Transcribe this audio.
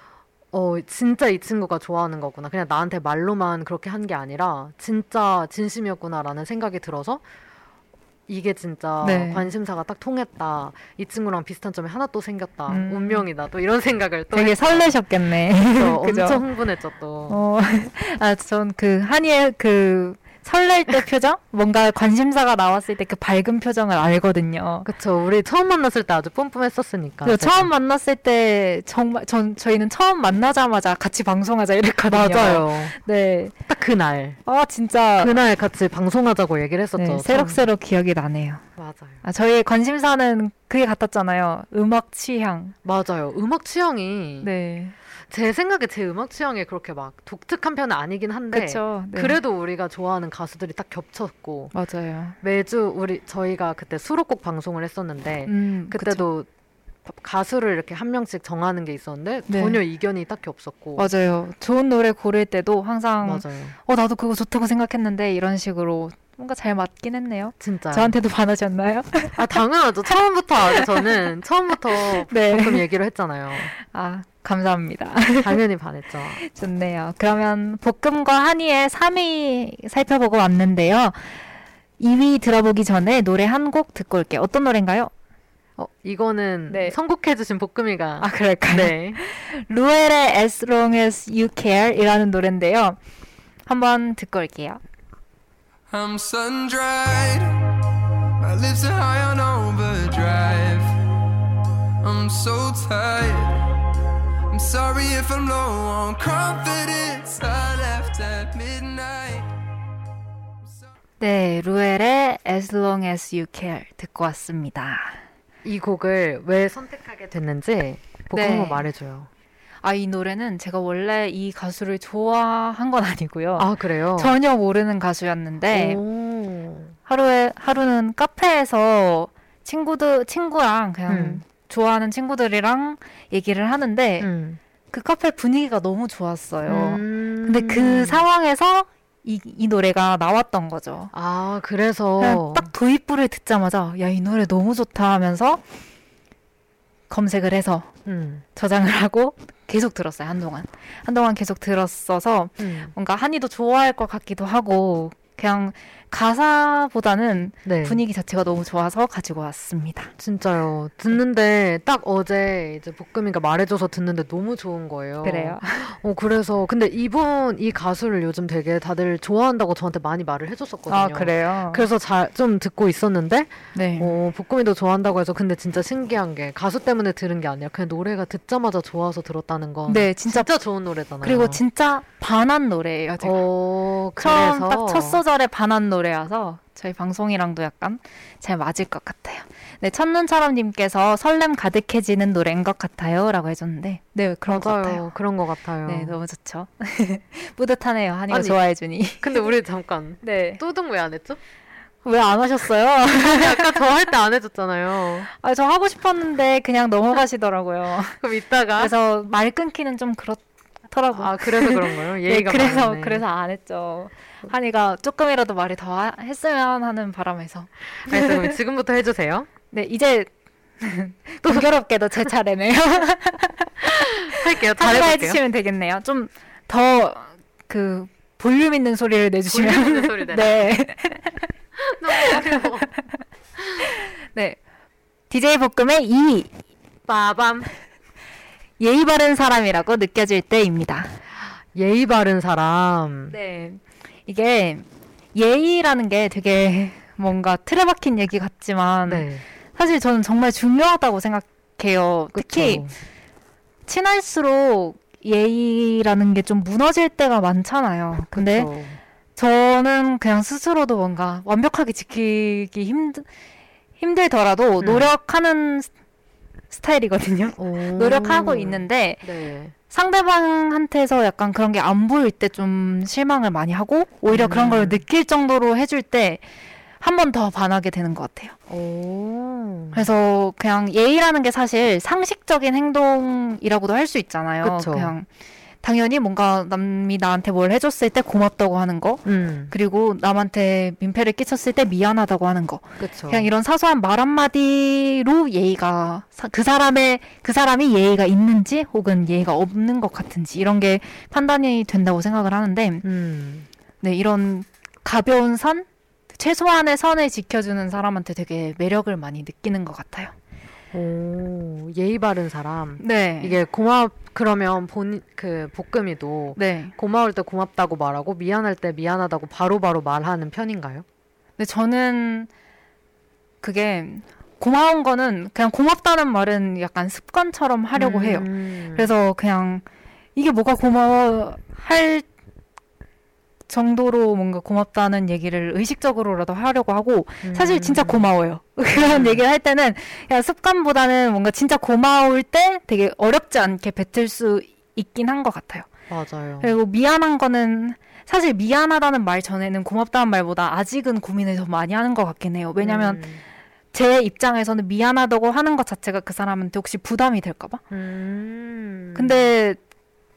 어 진짜 이 친구가 좋아하는 거구나. 그냥 나한테 말로만 그렇게 한 게 아니라 진짜 진심이었구나라는 생각이 들어서 이게 진짜 네. 관심사가 딱 통했다. 이 친구랑 비슷한 점이 하나 또 생겼다. 음. 운명이다. 또 이런 생각을 또 되게 했어요. 설레셨겠네. 그래서 그죠? 엄청 흥분했죠 또. 어, 아, 전 그 한이의 그 설렐 때 표정? 뭔가 관심사가 나왔을 때 그 밝은 표정을 알거든요. 그쵸. 우리 처음 만났을 때 아주 뿜뿜했었으니까. 처음 만났을 때 정말 전 저희는 처음 만나자마자 같이 방송하자 이랬거든요. 맞아요. 네. 딱 그날. 아 진짜 그날 같이 방송하자고 얘기를 했었죠. 네. 새록새록 기억이 나네요. 맞아요. 아, 저희의 관심사는 그게 같았잖아요. 음악 취향. 맞아요. 음악 취향이 네. 제 생각에 제 음악 취향이 그렇게 막 독특한 편은 아니긴 한데 그렇죠. 네. 그래도 우리가 좋아하는 가수들이 딱 겹쳤고 맞아요. 매주 우리 저희가 그때 수록곡 방송을 했었는데 음, 그때도 가수를 이렇게 한 명씩 정하는 게 있었는데 네. 전혀 이견이 딱히 없었고 맞아요. 좋은 노래 고를 때도 항상 맞아요. 어 나도 그거 좋다고 생각했는데 이런 식으로 뭔가 잘 맞긴 했네요. 진짜. 저한테도 반하셨나요? 아 당연하죠. 처음부터 저는 처음부터 네. 볶음 얘기를 했잖아요. 아 감사합니다. 당연히 반했죠. 좋네요. 그러면 볶음과 한이의 3위 살펴보고 왔는데요. 2위 들어보기 전에 노래 한 곡 듣고 올게요. 어떤 노래인가요? 어, 이거는 네. 선곡해주신 볶음이가 아 그럴까요? 네. 루엘의 As Long As You Care 이라는 노래인데요. 한번 듣고 올게요. I'm sun dried. My lips are high on overdrive. I'm so tired. Sorry if I'm low on confidence. I left at midnight. 네, 루엘의 As Long As You Care 듣고 왔습니다. 이 곡을 왜 선택하게 됐는지 볶음 네. 말해줘요. 아, 이 노래는 제가 원래 이 가수를 좋아한 건 아니고요. 아 그래요? 전혀 모르는 가수였는데 오. 하루에 하루는 카페에서 친구들 친구랑 그냥 음. 좋아하는 친구들이랑 얘기를 하는데 음. 그 카페 분위기가 너무 좋았어요. 음. 근데 그 상황에서 이, 이 노래가 나왔던 거죠. 아 그래서 딱 도입부를 듣자마자 야 이 노래 너무 좋다 하면서 검색을 해서 음. 저장을 하고 계속 들었어요 한동안 한동안 계속 들었어서 음. 뭔가 한이도 좋아할 것 같기도 하고 그냥 가사보다는 네. 분위기 자체가 너무 좋아서 가지고 왔습니다. 진짜요. 듣는데 딱 어제 이제 볶음이가 말해줘서 듣는데 너무 좋은 거예요. 그래요. 어 그래서 근데 이분 이 가수를 요즘 되게 다들 좋아한다고 저한테 많이 말을 해줬었거든요. 아 그래요. 그래서 잘 좀 듣고 있었는데 네. 어 볶음이도 좋아한다고 해서 근데 진짜 신기한 게 가수 때문에 들은 게 아니라 그냥 노래가 듣자마자 좋아서 들었다는 건네 진짜 진짜 좋은 노래잖아요. 그리고 진짜 반한 노래예요. 제가 어 처음 딱 첫 소절에 반한 노래 여서 저희 방송이랑도 약간 잘 맞을 것 같아요. 네, 첫눈처럼님께서 설렘 가득해지는 노래인 것 같아요 라고 해줬는데, 네 그런 것 맞아요. 같아요. 그런 것 같아요. 네, 너무 좋죠. 뿌듯하네요. 한이가 아니. 좋아해주니. 근데 우리 잠깐 네. 또등 왜안 했죠? 왜 안 하셨어요? 아까 저 할 때 안 해줬잖아요. 아, 저 하고 싶었는데 그냥 넘어가시더라고요. 그럼 이따가 그래서 말 끊기는 좀 그렇 더라고요. 아 그래서 그런 거예요? 네, 예의가 그래서 많네. 그래서 안 했죠. 한이가 조금이라도 말이 더 하- 했으면 하는 바람에서. 그럼 지금부터 해주세요. 네, 이제 동교롭게도 제 차례네요. 할게요. 잘해볼게요. 해주시면 되겠네요. 좀 더 그 볼륨 있는 소리를 내주시면. 볼륨 있는 소리 내라. 네. 너무 어려워. 네. DJ 볶음의 2위. 빠밤. 예의 바른 사람이라고 느껴질 때입니다. 예의 바른 사람. 네. 이게 예의라는 게 되게 뭔가 틀에 박힌 얘기 같지만 네. 사실 저는 정말 중요하다고 생각해요. 특히 그쵸. 친할수록 예의라는 게 좀 무너질 때가 많잖아요. 근데 그쵸. 저는 그냥 스스로도 뭔가 완벽하게 지키기 힘들 힘들더라도 음. 노력하는 스- 스타일이거든요. 오. 노력하고 있는데 네. 상대방한테서 약간 그런 게 안 보일 때 좀 실망을 많이 하고 오히려 그런 음. 걸 느낄 정도로 해줄 때 한 번 더 반하게 되는 것 같아요. 오. 그래서 그냥 예의라는 게 사실 상식적인 행동이라고도 할 수 있잖아요. 그쵸. 냥 당연히 뭔가 남이 나한테 뭘 해줬을 때 고맙다고 하는 거, 음. 그리고 남한테 민폐를 끼쳤을 때 미안하다고 하는 거. 그쵸. 그냥 이런 사소한 말 한마디로 예의가 사- 그 사람의 그 사람이 예의가 있는지 혹은 예의가 없는 것 같은지 이런 게 판단이 된다고 생각을 하는데 음. 네 이런 가벼운 선 최소한의 선을 지켜주는 사람한테 되게 매력을 많이 느끼는 것 같아요. 오. 예의 바른 사람. 네 이게 고맙 그러면 본그 볶음이도 네 고마울 때 고맙다고 말하고 미안할 때 미안하다고 바로 바로 말하는 편인가요? 근데 저는 그게 고마운 거는 그냥 고맙다는 말은 약간 습관처럼 하려고 해요. 음. 그래서 그냥 이게 뭐가 고마워 할 정도로 뭔가 고맙다는 얘기를 의식적으로라도 하려고 하고 사실 진짜 음. 고마워요. 그런 얘기를 할 때는 그냥 습관보다는 뭔가 진짜 고마울 때 되게 어렵지 않게 뱉을 수 있긴 한 것 같아요. 맞아요. 그리고 미안한 거는 사실 미안하다는 말 전에는 고맙다는 말보다 아직은 고민을 더 많이 하는 것 같긴 해요. 왜냐면 음. 제 입장에서는 미안하다고 하는 것 자체가 그 사람한테 혹시 부담이 될까봐. 음. 근데 뭐-